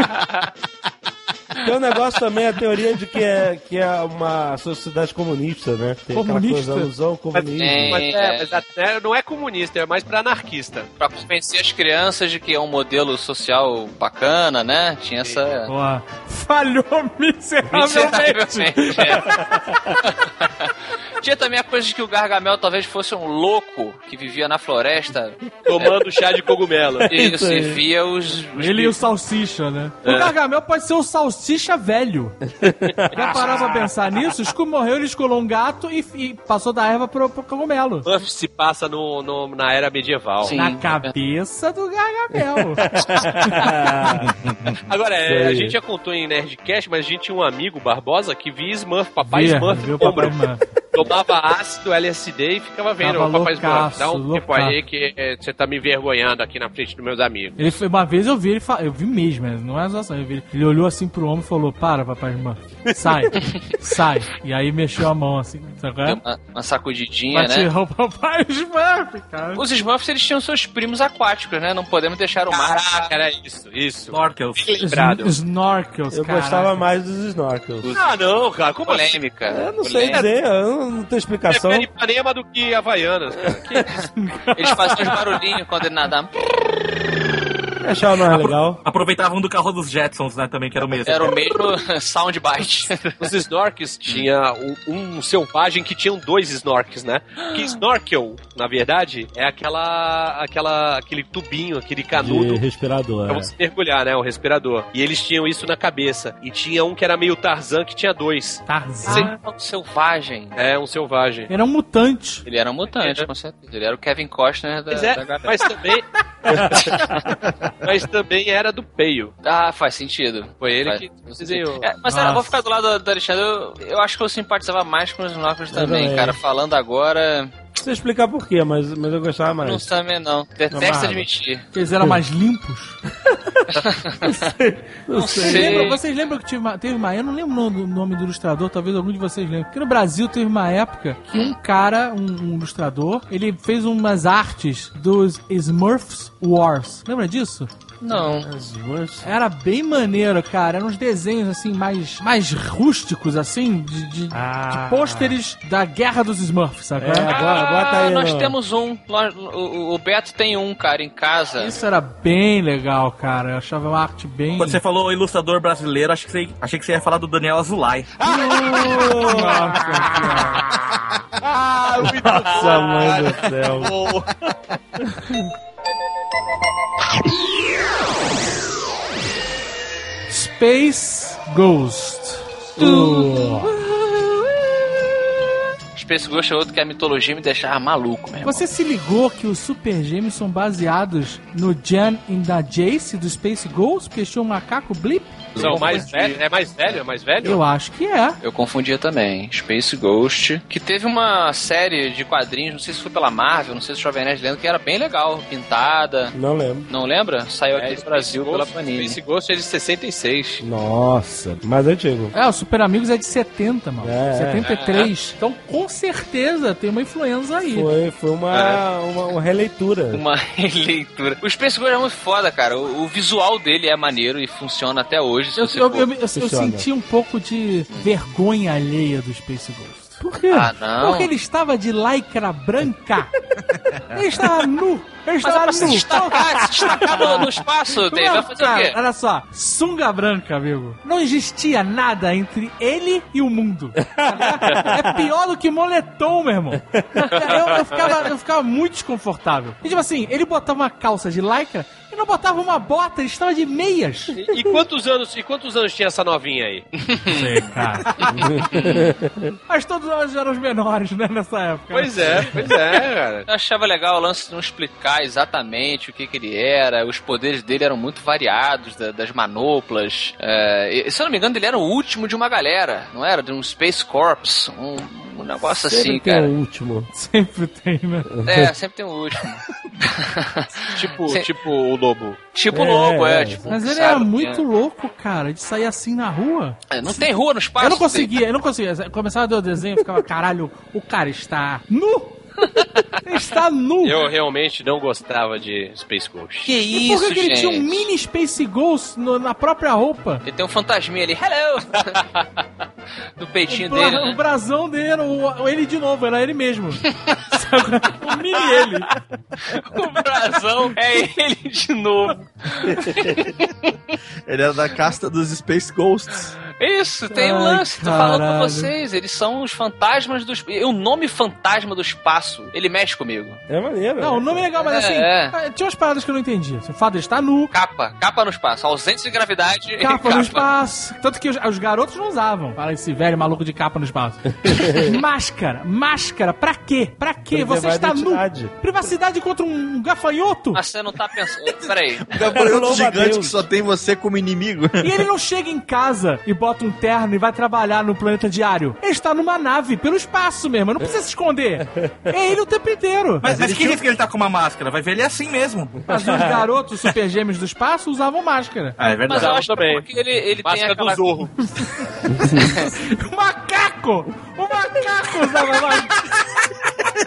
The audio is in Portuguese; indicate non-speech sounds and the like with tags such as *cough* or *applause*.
Tem um negócio também, a teoria de que é, que é uma sociedade comunista, né? Tem Comunista? aquela coisa, alusão comunista. Tem, Mas, é, é, mas até não é comunista, é mais pra anarquista. Pra convencer as crianças de que é um modelo social bacana, né? Tinha essa. Ó, falhou miseravelmente. Miseravelmente, é. Tinha também a coisa de que o Gargamel talvez fosse um louco que vivia na floresta tomando chá de cogumelo. *laughs* Isso, Isso aí. e via os. os Ele e o Salsicha, né? O É. Gargamel pode ser o Salsicha velho. Já parou pra pensar nisso? O Scooby morreu, ele escolou um gato e, e passou da erva pro, pro cogumelo. Buff se passa no, no- na era medieval. é né? Na cabeça do Gargamel. Agora, é, Sei. a gente já contou em Nerdcast, mas a gente tinha um amigo, Barbosa, que via Smurf, Papai Via, Smurf, viu, Papai ombro. *laughs* Smurf. tomava ácido, LSD e ficava vendo Tava o Papai loucaço, Smurf. Dá um tempo loucaço. aí que é, você tá me envergonhando aqui na frente dos meus amigos. Ele foi, uma vez eu vi ele fa- eu vi mesmo, né? não é zoação, eu vi ele, ele olhou assim pro homem e falou: "Para, papai, irmã. Sai. sai". E aí mexeu a mão assim, sabe? qual é? Uma, uma sacudidinha, Pra né? tirar o papai Smurf, cara. Os Smurfs eles tinham seus primos aquáticos, né? Não podemos deixar o mar. Caraca, era isso, isso. Snorkels. Lembrado. Snorkels, Eu cara. gostava mais dos snorkels. Ah, não, cara, como assim? Polêmica. Eu não sei polêmica. dizer, eu não- não tenho explicação. Prefere É Ipanema do que Havaianas, cara. Que isso? Eles faziam os barulhinhos quando ele nadava. Achava mais *laughs* legal. Aproveitavam um do carro dos Jetsons, né? Também, que era o mesmo. Era o mesmo *laughs* soundbite. Os snorks tinha um- um, selvagem que tinham dois snorks, né? Que snorkel, na verdade, é aquela, aquela, aquele tubinho, aquele De canudo respirador. Pra é. você mergulhar, né? O respirador. E eles tinham isso na cabeça. E tinha um que era meio Tarzan que tinha dois. Tarzan. Sempre um selvagem. É, um selvagem. Era um mutante. Ele era um mutante, com certeza. Ele era o Kevin Costner da, Mas, é, da galera. *laughs* mas também. mas também era do Peio. Ah, faz sentido. Foi ele Faz que sentido. desenhou. É, mas Ah. cara, Nossa. eu vou ficar do lado do Alexandre. Eu, eu acho que eu simpatizava mais com os Snorkels Eu também, também. cara. Falando agora, Não sei explicar por quê, mas, mas eu gostava não mais. também não. Detesto Amarrado. admitir. Porque eles eram mais limpos. Não Vocês Sim. lembram, vocês lembram que tive uma- teve uma. Eu não lembro o nome do- nome do ilustrador, talvez algum de vocês lembre. Porque no Brasil teve uma época que um cara, um, um ilustrador, ele fez umas artes dos Smurfs Wars. Lembra disso? Não. Era bem maneiro, cara. Eram uns desenhos assim, mais, mais rústicos, assim, de, de, Ah. de pôsteres da guerra dos Smurfs, sabe? É, agora, agora tá Ah, aí. nós no- temos um. Nós- o, o Beto tem um, cara, em casa. Isso era bem legal, cara. Eu achava uma arte um bem. Quando você falou ilustrador brasileiro, acho que você, achei que você ia falar do Daniel Azulay. Ah, muito Nossa, mãe do céu. bom. Space Ghost. Uh. Space Ghost é outro que a mitologia me deixava maluco, meu irmão. Você se ligou que os Super Gêmeos são baseados no Jan e na Jace do Space Ghost, que tinha um macaco blip? Não, mais velho, é mais velho? É mais velho? Eu acho que é. Eu confundia também. Space Ghost, que teve uma série de quadrinhos, não sei se foi pela Marvel, não sei se o Jovem Nerd lembra, que era bem legal, pintada. Não lembro. Não lembra? Saiu aqui do Space Brasil Ghost- pela Panini. Space Ghost é de 66. Nossa, mais antigo. É, o Super Amigos é de 70, mano. É, 73. Então, com certeza, tem uma influenza aí. Foi, foi uma, uma, uma releitura. Uma *laughs* releitura. O Space Ghost é muito foda, cara. O, o visual dele é maneiro e funciona até hoje. Se Eu, você eu- for- eu- eu- eu Funciona. senti um pouco de vergonha alheia do Space Ghost. Por quê? Ah, não. Porque ele estava de *laughs* lycra branca. ele estava nu. Ele Mas é estava pra se nu. destacar, se destacar no, no espaço, Dave. Vai Não, fazer o cara, quê? Olha só, sunga branca, amigo. Não existia nada entre ele e o mundo. *laughs* é pior do que moletom, meu irmão. Eu, eu ficava, eu ficava muito desconfortável. E tipo assim, ele botava uma calça de lycra e não botava uma bota, ele estava de meias. E, e quantos anos, e quantos anos tinha essa novinha aí? Mas todos nós eram os menores, né, nessa época. Pois é, pois é, cara. Eu achava legal o lance de não explicar exatamente o que, que ele era. Os poderes dele eram muito variados, da- das manoplas. É, e, se eu não me engano, ele era o último de uma galera, não era? De um Space Corps, um, um negócio assim, Sempre tem cara. o último. *laughs* *laughs* Sempre tem, né? É, sempre tem o *laughs* último. Tipo, Sim. tipo o lobo. tipo É, lobo, é. é. tipo, Mas ele sabe, era né? muito louco, cara, de sair assim na rua. É, Não tem rua no espaço. Eu não conseguia, eu não conseguia. Começava a dar o desenho e ficava, caralho, o cara está *laughs* nu! Ele está nu! Eu realmente não gostava de Space Ghost. Que E por isso, que que ele gente? tinha um mini Space Ghost no- na própria roupa? Ele tem um fantasminha ali. Hello! *laughs* no peitinho Um Bra- dele, O *laughs* né? brasão dele, o, o- ele de novo, era *laughs* ele mesmo. Sabe? o mini ele. um O brasão é ele de novo. Ele era da casta dos Space Ghosts. Isso, tem um Ai, lance, tô falando com caralho. vocês. Eles são os fantasmas do. esp- O nome fantasma do espaço, ele mexe comigo. É maneiro. Não, o nome é legal, mas assim, É. ah, tinha umas paradas que eu não entendi. Assim, O fato de estar nu, Capa, capa no espaço, ausência de gravidade. *laughs* capa no espaço. Tanto que os, os garotos não usavam. Fala esse velho maluco de capa no *laughs* espaço. máscara, máscara, pra quê? Pra quê? Preservar Você está a nu. identidade. Privacidade contra um gafanhoto? Mas você não tá pensando. *laughs* Peraí. *laughs* Gafanhoto Louva a Então, gigante que Deus. só tem você como inimigo. E ele não chega em casa e bota um terno e vai trabalhar no planeta diário. Ele está numa nave, pelo espaço mesmo, não precisa se esconder. É ele o tempo inteiro. Mas, mas que risco que ele tá com uma máscara? Vai ver ele assim mesmo. Mas *laughs* os garotos super gêmeos do espaço usavam máscara. Ah, é verdade. Mas eu acho também. que ele, ele tem Máscara aquela. do *laughs* Zorro. *laughs* O Um macaco! O macaco usava máscara.